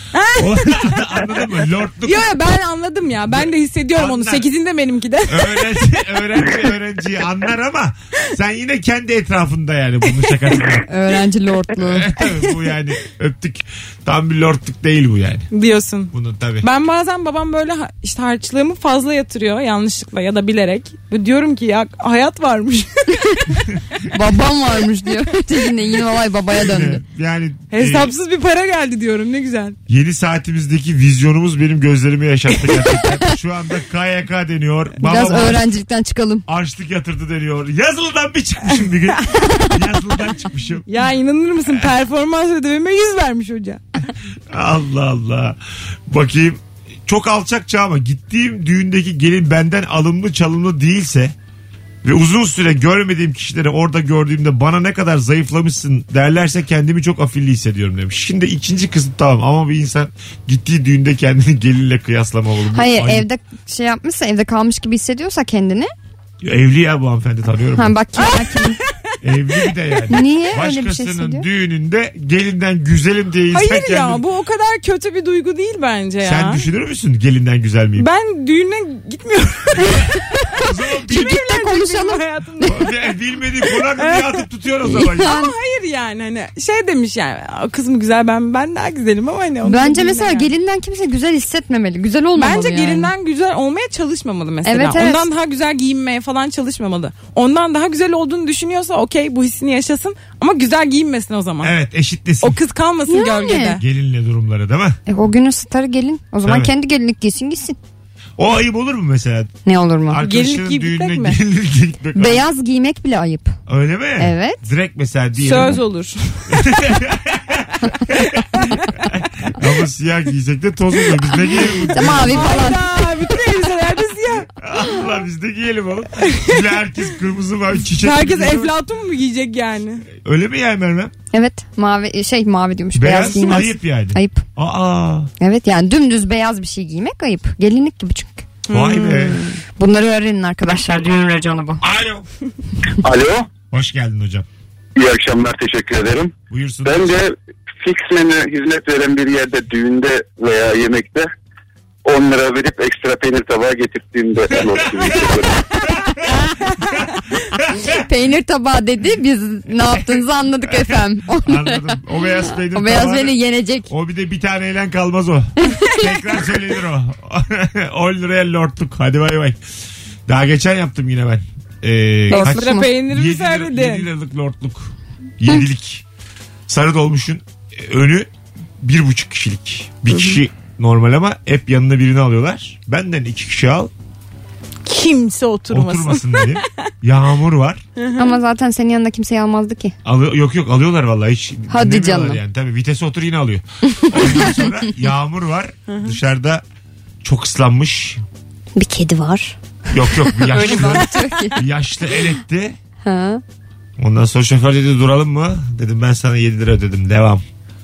O- Anladın mı? Lordluk Yo yo, ben anladım ya. Ben de hissediyorum onu. Anlar. Sekizinde benimki de. öğrenci, öğrenci öğrenciyi anlar ama sen yine kendi etrafında yani bunun şakasını. Öğrenci lordluğu. bu yani öptük. Tam bir lordluk değil bu yani. Diyorsun. Bunun tabii. Ben bazen babam böyle ha- işte harçlığımı fazla yatırıyor yanlışlıkla ya da bilerek. Ve Diyorum ki ya hayat varmış. Babam varmış diyor. yine yine olay babaya döndü. Ee, Yani e, Hesapsız bir para geldi diyorum ne güzel. yeni saatimizdeki vizyonumuz benim gözlerimi yaşattı gerçekten. Şu anda KYK deniyor. Biraz Babam öğrencilikten çıkalım. Açlık yatırdı deniyor. Yazılıdan bir çıkmışım bir gün. Yazılıdan çıkmışım. Ya inanır mısın performans ödevime yüz vermiş hoca. Allah Allah. Bakayım. Çok alçakça ama gittiğim düğündeki gelin benden alımlı çalımlı değilse ve uzun süre görmediğim kişileri orada gördüğümde bana ne kadar zayıflamışsın derlerse kendimi çok afilli hissediyorum demiş. Şimdi ikinci kısım tamam ama bir insan gittiği düğünde kendini gelinle kıyaslamamalı. Bu Hayır ayıp. evde şey yapmışsa evde kalmış gibi hissediyorsa kendini. Evli ya bu hanımefendi tanıyorum. Ha bak kim bak kim. Evli bir de yani. Niye öyle bir şey Başkasının hissediyor? düğününde gelinden güzelim diye insan Hayır ya kendini- bu o kadar kötü bir duygu değil bence ya. Sen düşünür müsün gelinden güzel miyim? ben düğüne gitmiyorum. O zaman bil- Gidip de Benim konuşalım. hayatımda. bilmediği konak diye atıp tutuyor o zaman. Ama hayır yani hani şey demiş yani "Aa, kız mı güzel ben ben daha güzelim ama hani onun Bence düğüne mesela yani. gelinden kimse güzel hissetmemeli. Güzel olmamalı Bence yani. gelinden güzel olmaya çalışmamalı mesela. Evet, evet. Ondan daha güzel giyinmeye falan çalışmamalı. Ondan daha güzel olduğunu düşünüyorsa okey bu hissini yaşasın ama güzel giyinmesin o zaman. Evet eşitlesin. O kız kalmasın Yani. gölgede. Gelinle durumları değil mi? E, o günün starı gelin. O zaman Tabii. kendi gelinlik giysin gitsin. O ayıp olur mu mesela? Ne olur mu? Arkadaşının giyip düğününe gitmek mi? gelinlik giyip gitmek. Beyaz giymek bile ayıp. Öyle mi? Evet. Direkt mesela diyelim. Söz olur. Ama siyah giysek de toz olur. Biz de giyelim. İşte mavi falan. Hayda bütün elbiselerde siyah. Allah biz de giyelim oğlum. Şimdi herkes kırmızı mavi çiçek. Herkes giyiyor. Eflatun mu giyecek yani? Öyle mi yani Merve? Evet mavi şey mavi diyormuş. Beyaz, Beyaz giymez. ayıp yani. Ayıp. Aa. Evet yani dümdüz beyaz bir şey giymek ayıp. Gelinlik gibi çünkü. Vay Hmm. be. Bunları öğrenin arkadaşlar. Düğün raconu bu. Alo. Alo. Hoş geldin hocam. İyi akşamlar teşekkür ederim. Buyursun. Ben de fix menü hizmet veren bir yerde düğünde veya yemekte 10 lira verip ekstra peynir tabağı getirdiğimde lord gibi hissediyorum. Peynir tabağı dedi biz ne yaptığınızı anladık efendim. Anladım. O beyaz peynir o beyaz tabağı- beni yenecek. O bir de bir taneyle kalmaz o. Tekrar söylenir o. 10 liraya lordluk. Hadi bay bay. Daha geçen yaptım yine ben. Ee, Dostlara kaç- Sıra peyniri Yedi mi lira- yedi serpildin? liralık lordluk. Yedilik. Sarı dolmuşun e, önü bir buçuk kişilik. Bir kişi normal ama hep yanına birini alıyorlar. Benden iki kişi al Kimse oturmasın. oturmasın diye. Yağmur var. Ama zaten senin yanında kimseyi almazdı ki. Alıyor, yok yok alıyorlar vallahi hiç. Hadi dinlemiyorlar canım. Yani. Tabii vitese otur yine alıyor. Ondan sonra yağmur var. Dışarıda çok ıslanmış. Bir kedi var. Yok yok bir yaşlı, Çok iyi. bir yaşlı el etti. Ha. Ondan sonra şoför dedi duralım mı? Dedim ben sana 7 lira ödedim devam.